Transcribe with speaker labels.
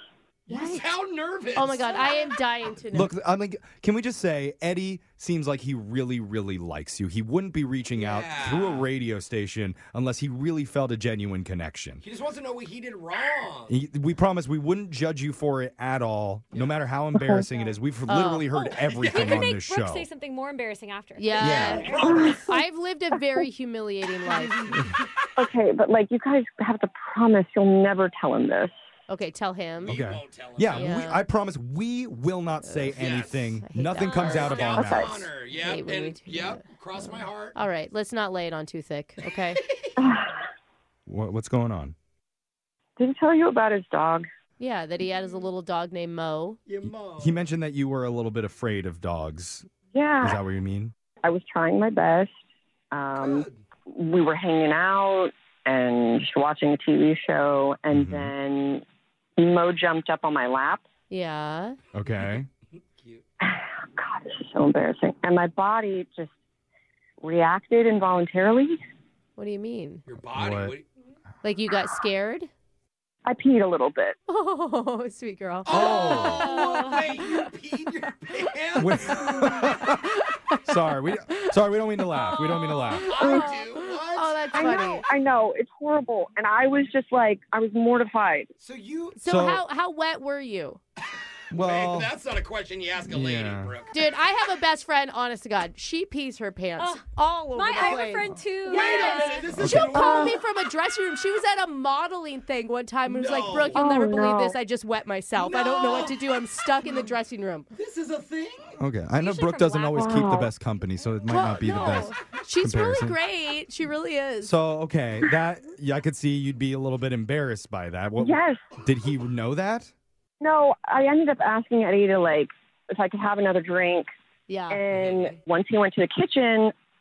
Speaker 1: You sound nervous.
Speaker 2: Oh my God, I am dying to know.
Speaker 3: Look, I mean, can we just say Eddie seems like he really, really likes you. He wouldn't be reaching out
Speaker 1: Yeah.
Speaker 3: through a radio station unless he really felt a genuine connection.
Speaker 1: He just wants to know what he did wrong.
Speaker 3: He- We promise we wouldn't judge you for it at all, no matter how embarrassing it is. We've
Speaker 2: Oh.
Speaker 3: literally heard
Speaker 4: We
Speaker 3: everything
Speaker 4: could
Speaker 3: on
Speaker 4: make Brooke
Speaker 3: this show.
Speaker 4: say something more embarrassing after.
Speaker 2: yeah. I've lived a very humiliating life.
Speaker 5: Okay, but like, you guys have to promise you'll never tell him this.
Speaker 2: Okay, tell him.
Speaker 1: You
Speaker 3: Okay.
Speaker 1: won't tell him.
Speaker 3: Yeah,
Speaker 2: Yeah.
Speaker 3: We, I promise we will not say anything.
Speaker 2: I hate
Speaker 3: Nothing
Speaker 2: that
Speaker 3: comes
Speaker 2: word.
Speaker 3: out of our
Speaker 1: Down to
Speaker 3: mouths.
Speaker 1: honor.
Speaker 2: Hey,
Speaker 1: Yep.
Speaker 2: we
Speaker 1: and
Speaker 2: need to-
Speaker 1: yep. Cross my heart.
Speaker 2: All right, let's not lay it on too thick, okay?
Speaker 3: What, what's going on?
Speaker 5: Did he tell you about his dog?
Speaker 2: yeah, that he had his little dog named Mo.
Speaker 1: Your mom.
Speaker 3: He mentioned that you were a little bit afraid of dogs. Is
Speaker 5: Yeah.
Speaker 3: that what you mean?
Speaker 5: I was trying my best. Um,
Speaker 1: Good.
Speaker 5: we were hanging out and just watching a TV show, and
Speaker 3: Mhm.
Speaker 5: then Mo jumped up on my lap.
Speaker 2: Yeah.
Speaker 3: Okay.
Speaker 1: Cute.
Speaker 5: God, this is so embarrassing. And my body just reacted involuntarily.
Speaker 2: What do you mean?
Speaker 1: Your body.
Speaker 3: What?
Speaker 1: What?
Speaker 2: Like you got scared?
Speaker 5: I peed a little bit.
Speaker 2: Oh, sweet girl.
Speaker 1: Oh, wait, you peed your pants?
Speaker 3: Wait. sorry, we sorry we don't mean to laugh. We don't mean to laugh.
Speaker 1: I do. What?
Speaker 2: Oh, that's
Speaker 5: I
Speaker 2: funny.
Speaker 5: know, I know, it's horrible. And I was just like, I was mortified.
Speaker 1: so you.
Speaker 2: So,
Speaker 3: So-
Speaker 2: how how wet were you?
Speaker 3: Well,
Speaker 1: that's not a question you ask a lady,
Speaker 3: Yeah.
Speaker 1: Brooke.
Speaker 2: Dude, I have a best friend, honest to God. She pees her pants all over
Speaker 4: my-
Speaker 2: the
Speaker 4: I
Speaker 2: place.
Speaker 4: have a friend too.
Speaker 2: Wait
Speaker 4: Yes.
Speaker 2: a minute.
Speaker 4: Okay.
Speaker 2: She'll
Speaker 4: Okay.
Speaker 2: call me from a dressing room. She was at a modeling thing one time and was like, Brooke, you'll
Speaker 4: Oh,
Speaker 2: never believe
Speaker 4: no.
Speaker 2: this. I just wet myself. I don't know what to do. I'm stuck in the dressing room.
Speaker 1: This is a thing?
Speaker 3: okay. I know Brooke doesn't always
Speaker 2: Wow.
Speaker 3: keep the best company, so it might not be the best.
Speaker 2: She's
Speaker 3: comparison.
Speaker 2: really great. She really is.
Speaker 3: So okay, that yeah, I could see you'd be a little bit embarrassed by that. What,
Speaker 5: Yes.
Speaker 3: Did he know that?
Speaker 5: No, I ended up asking Eddie to like if I could have another drink.
Speaker 2: Yeah.
Speaker 4: Eh.
Speaker 5: And once he went to the kitchen,